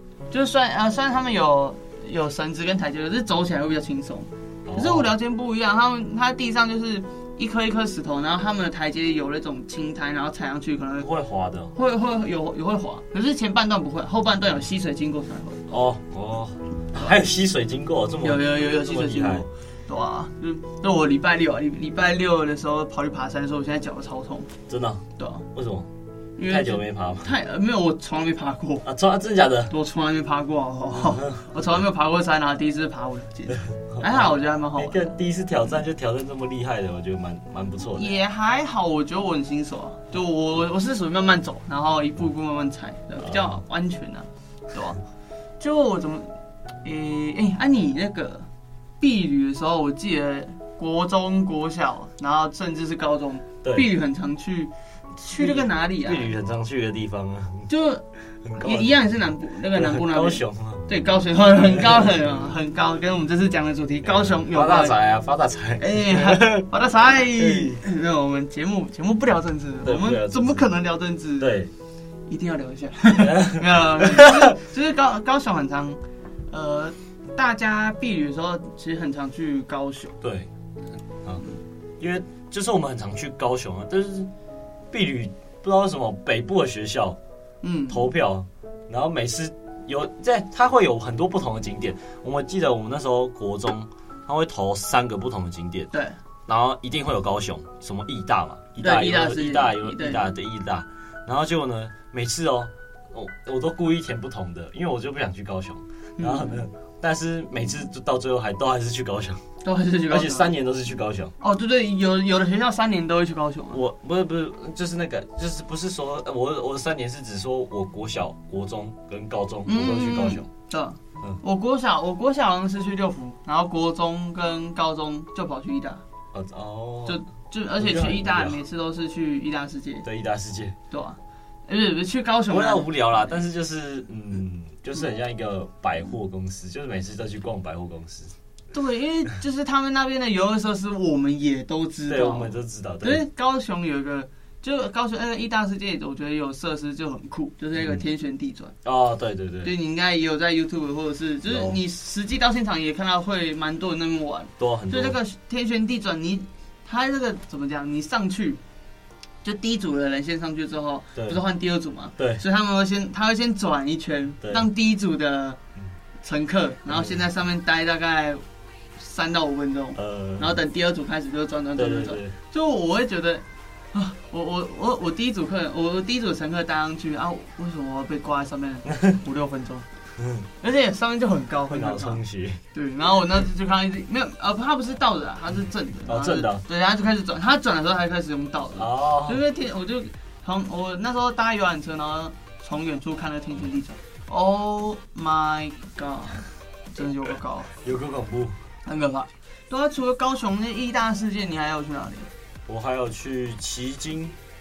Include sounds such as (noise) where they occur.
就是虽然啊、虽然他们有有绳子跟台阶，可是走起来会比较轻松。哦可是无聊间不一样，他们它地上就是一颗一颗石头，然后他们的台阶有那种青苔，然后踩上去可能哦不会滑的会会会有有会滑，可是前半段不会，后半段有溪水经过才会。哦哦，还有溪水经过，这么有有有有这溪么水厉经害过。对啊，嗯，那我礼拜六啊，礼礼拜六的时候跑去爬山的时候，我现在脚超痛。真的啊？对啊，为什么？因为太久没爬吗？太呃没有，我从来没爬过，啊，真啊真的假的？我从来没爬过，哦、嗯 (laughs) 我从来没有爬过山啊，第一次爬五条 (laughs) 街，还好，我觉得还蛮好一玩个的，第一次挑战就挑战这么厉害的，我觉得蛮蛮不错哎的。也还好，我觉得我很新手啊，就我我是属于慢慢走，然后一步一步慢慢踩，对比较安全啊，对吧、就我怎么，诶、诶，啊你那个避旅的时候，我记得国中、国小，然后甚至是高中，对，避旅很常去，去那个哪里啊避？旅很常去的地方啊，就很高也 (laughs) 一样也是南部那个南部那高边。雄啊，对，高雄很高很很高，跟我们这次讲的主题高雄有发大关。财啊，发大财！哎，发大 (laughs) 财！那我们节目节目不聊政治，对我不聊政们治怎么可能聊政治？，对，一定要聊 (laughs) 一下。没有啦，没有啦就是就是高高雄很常，呃，大家避旅的时候其实很常去高雄。对，嗯，因为就是我们很常去高雄啊，但是避旅不知道为什么北部的学校嗯，投票，然后每次有在它会有很多不同的景点。我们记得我们那时候国中，它会投三个不同的景点，对，然后一定会有高雄，什么义大嘛，义大对有义大是义大有对义大对义大，然后结果呢，每次哦，我我都故意填不同的，因为我就不想去高雄，然后呢。但是每次就到最后还都还是去高雄，都还是去高而雄。啊且三年都是去高雄。哦，对对，有有的学校三年都会去高雄啊。我不是不是，就是那个，就是不是说呃我我三年是指说我国小、国中跟高中我嗯都去高雄，对，嗯我国小我国小好像是去六福，然后国中跟高中就跑去义大，哦哦，就就而且我觉得很去义大无聊每次都是去义大世界，对，一大世界，对吧、啊？不是不是去高雄不会啊到，无聊啦，但是就是嗯，就是很像一个百货公司，就是每次都去逛百货公司，对，因为就是他们那边的游乐设施我们也都知对，我道们，都知道，可对是，高雄有一个。就高雄那个义大世界，我觉得有设施就很酷，就是那个嗯天旋地转。哦，对对对，对，你应该也有在 YouTube 或者是，就是有你实际到现场也看到会蛮多人那么玩。多很所多以这，个天旋地转，你它这个怎么讲？你上去，就第一组的人先上去之后，对不是换第二组嘛？对所以他们会先，他会先转一圈，对嗯让第一组的乘客，然后先在上面待大概三到五分钟，呃，然后等第二组开始就转转对转对转转。对，就我会觉得啊，我我我我第一组客人，我我第一组乘客搭上去啊，为什么我要被挂在 (laughs) 上面五六分钟？而且上面就很高，嗯会很脑高。充血，对，然后我那次就看到一只没有，呃，他不是倒的啊，他是正的。哦然后就正的啊对，然后就开始转，他转的时候还开始用倒的。哦就，是天，我就从我那时候搭游览车，然后从远处看到天旋地转。Oh my god！真的有个高，有个恐怖，很可怕。对啊，除了高雄那义大事件，你还要去哪里？我还有去旗津，